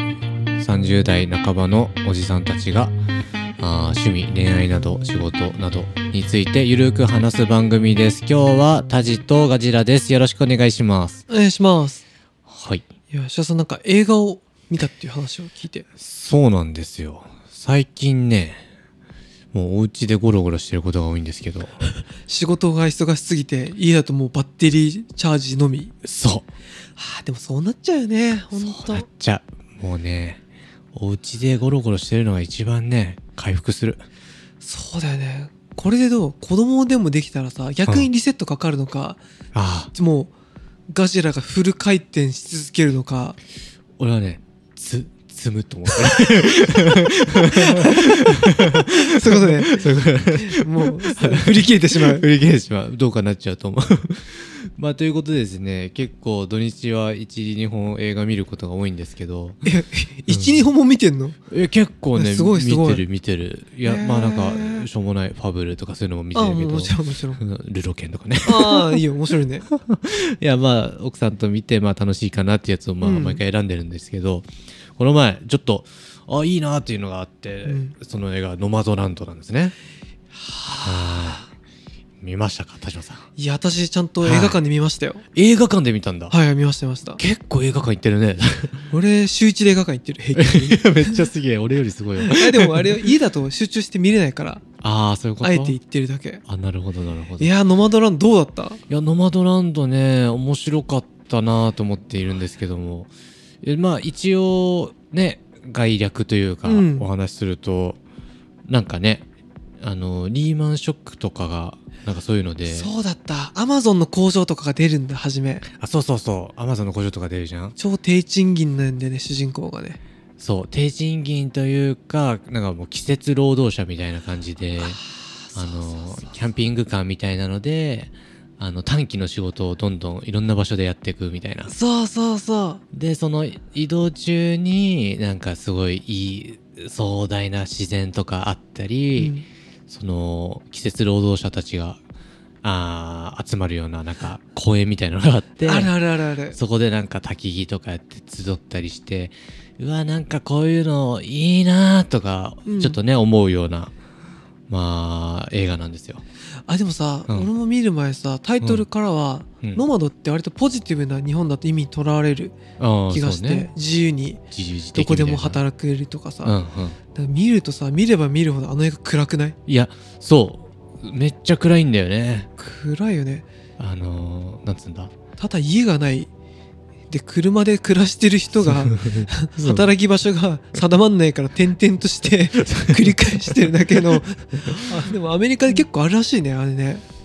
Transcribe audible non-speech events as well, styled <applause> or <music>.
30代半ばのおじさんたちがあー趣味、恋愛など仕事などについてゆるく話す番組です。今日はタジとガジラです。よろしくお願いします。お願いします。はい。いや、白さんなんか映画を見たっていう話を聞いて。そうなんですよ。最近ね、もうお家でゴロゴロしてることが多いんですけど、仕事が忙しすぎて、家だともうバッテリーチャージのみ。 <laughs> そう。はあ、でもそうなっちゃうよね。ほんと。なっちゃう。もうね、お家でゴロゴロしてるのが一番ね、回復する。そうだよね。これでどう子供でもできたらさ、逆にリセットかかるのか、ああ、もう、ガジラがフル回転し続けるのか。俺はね、つ、積むと思ってる。そういうこそういうことで、もう、 <laughs> 振り切れてしまう。売り切れてしまう。どうかなっちゃうと思う。 <laughs> まあ、ということでですね、結構土日は1、2本映画見ることが多いんですけど、一、二本も見てんのえ結構ね、すごいすごい見てる見てる。いや、へーまあなんか、しょうもないファブルとかそういうのも見てああ、るもけうどもち、ろんもちろん。うんルロケンとかね。ああ、いいよ、面白いね。いや、まあ、奥さんと見て、まあ、楽しいかなってやつを、まあ、うん毎回選んでるんですけど、この前、ちょっと、あ、いいなっていうのがあって、うんその映画、ノマドランドなんですね。はい見ましたか、田島さん。いや、私ちゃんと映画館で見ましたよ。映画館で見たんだ。はい、はい、見ました見ました。結構映画館行ってるね。俺、週一で映画館行ってる、平均い <laughs> やめっちゃすげえ。俺よりすごいよ。 <laughs> いやでもあれ家だと集中して見れないからああ、そういうことあえて行ってるだけあ、なるほど、なるほど。いやーノマドランドどうだったいや、ノマドランドね、面白かったなと思っているんですけども、えまあ一応ね、概略というか、うんお話しすると、なんかね、あの、リーマンショックとかが、なんかそういうので、そうだったアマゾンの工場とかが出るんだ初めあそうそうそう、アマゾンの工場とか出るじゃん超低賃金なんでね主人公がねそう、低賃金というか、なんかもう季節労働者みたいな感じで、あの、キャンピングカーみたいなので、あの、短期の仕事をどんどんいろんな場所でやっていくみたいな。そうそうそうでその移動中になんかすごいいい壮大な自然とかあったうり、んその季節労働者たちがあー集まるようななんか公園みたいなのがあってあるあるあるあるそこでなんか焚き火とかやって集ったりしてうわなんかこういうのいいなーとか、うんちょっとね思うようなまあ映画なんですよ。あでもさ、うん俺も見る前さタイトルからは、うんノマドって割とポジティブな日本だと意味とらわれるあー気がして、そうね自由に自由自ど適こみたでいなも働けるとかさ、うんだかうんら見るとさ見れば見るほどあの映画暗くないいやそうめっちゃ暗いんだよね。暗いよねあのー、なんつうん <laughs> だただ家がないで車で暮らしてる人が働き場所が定まんないから転々として <laughs> 繰り返してるだけのあでもアメリカで結構あるらしいねあれね